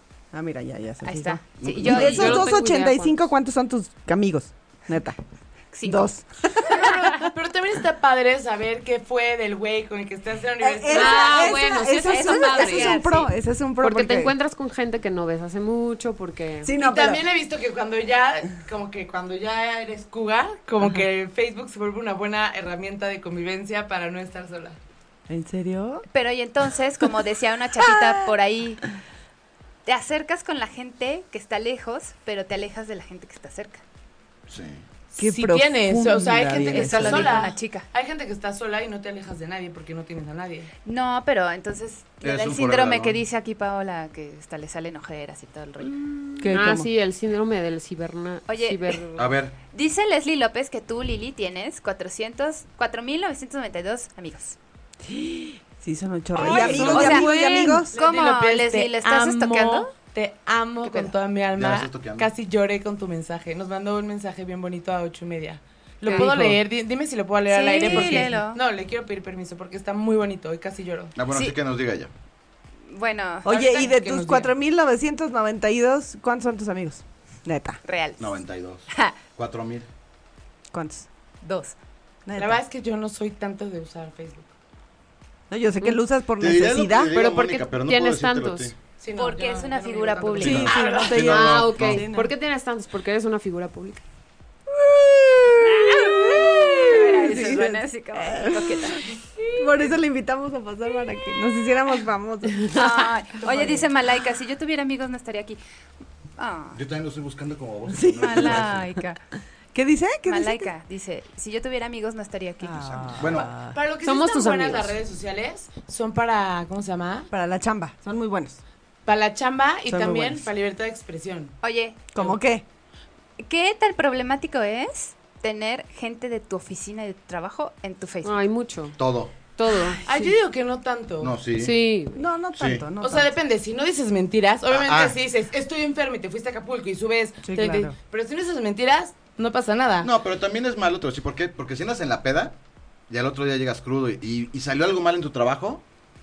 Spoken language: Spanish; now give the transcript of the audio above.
Ah, mira, ya, ya se Ahí fijó. está. Sí, Y Y yo, de yo esos no yo- tengo idea 285, cuántos. ¿cuántos son tus amigos? Neta. cinco. Dos. pero, pero también está padre saber qué fue del güey con el que estás en la Eh, universidad. Ah, bueno, sí, ese eso es está un- padre. ese es un pro, Sí. ese es un pro. Porque, te encuentras con gente que no ves hace mucho, porque... Sí, Y no, pero- también he visto que cuando ya, como que cuando ya eres cuba, como que Facebook se vuelve una buena herramienta de convivencia para no estar sola. ¿En serio? Pero y entonces, como decía una chapita por ahí, te acercas con la gente que está lejos, pero te alejas de la gente que está cerca. Sí. Qué si tienes, o sea, profunda hay gente que viene está Eso lo dijo sola. una chica. Hay gente que está sola y no te alejas de nadie porque no tienes a nadie. No, pero entonces le Es da el un síndrome problema, que ¿no? dice aquí Paola, que hasta le salen ojeras y todo el rollo. ¿Qué, ah, cómo? sí, el síndrome del ciberna... Oye, ciber- A ver, Dice Leslie López que tú, Lili, tienes 400, 4.992 amigos. Sí, son un chorro. Ay, y amigos, o y sea, amigos, y amigos. ¿Cómo, Leslie López, Leslie? te ¿Le estás estoqueando? Te ¿Qué amo pedo? con toda mi Ya me alma. estás toqueando. Casi lloré con tu mensaje. Nos mandó un mensaje bien bonito a ocho y media. ¿Lo ¿Qué puedo dijo? leer? Di- Dime si lo puedo leer al Sí, aire. Porque... léelo. No, le quiero pedir permiso porque está muy bonito. Hoy casi lloro. ah, bueno, Sí. así que nos diga ya. Bueno, Oye, Ahorita y de que tus nos 4.992, ¿cuántos son tus amigos? Neta. real. 92. Ja, 4000. ¿Cuántos? Dos. La Neta. verdad es que yo no soy tanto de usar Facebook. No, yo sé que lo usas por Te diré lo que necesidad. te digo, pero ¿por Mónica, qué pero no puedo tienes decírtelo a ti. tantos? Sí, no, Porque yo es no- una yo no me figura digo tanto. pública. Sí, no, sí, no te sí, no, llevo. Ah, no. ok. Sí, no. ¿Por qué tienes tantos? Porque eres una figura pública. Ay, Sí. se suena así como coqueta. Por eso le invitamos a pasar para que nos hiciéramos famosos. Ay, Oye, dice Malaika, si yo tuviera amigos no estaría aquí. Ah, Yo también lo estoy buscando como vos. Malaika. ¿Qué dice? Ah, ¿Qué dice? Malaika dice, si yo tuviera amigos no estaría aquí. Bueno, Para lo que Somos Somos tus buenas amigos. las redes sociales, son para, ¿cómo se llama? Para la chamba, son muy buenos. Para la chamba y Son muy también buenos. para libertad de expresión. Oye, ¿Cómo qué? ¿qué tan problemático es tener gente de tu oficina y de tu trabajo en tu Facebook? Ay, mucho. todo. Todo. Ah, yo digo que no tanto. No, sí. Sí. No, no Sí. tanto, no o sea, tanto. depende, si no dices mentiras, obviamente Ah, ah. si dices, estoy enfermo y te fuiste a Acapulco y subes, Sí, te- te- claro. pero si no dices mentiras, no pasa nada. No, pero también es malo, te voy a decir por qué. Porque si andas en la peda y al otro día llegas crudo y, y- y salió algo mal en tu trabajo,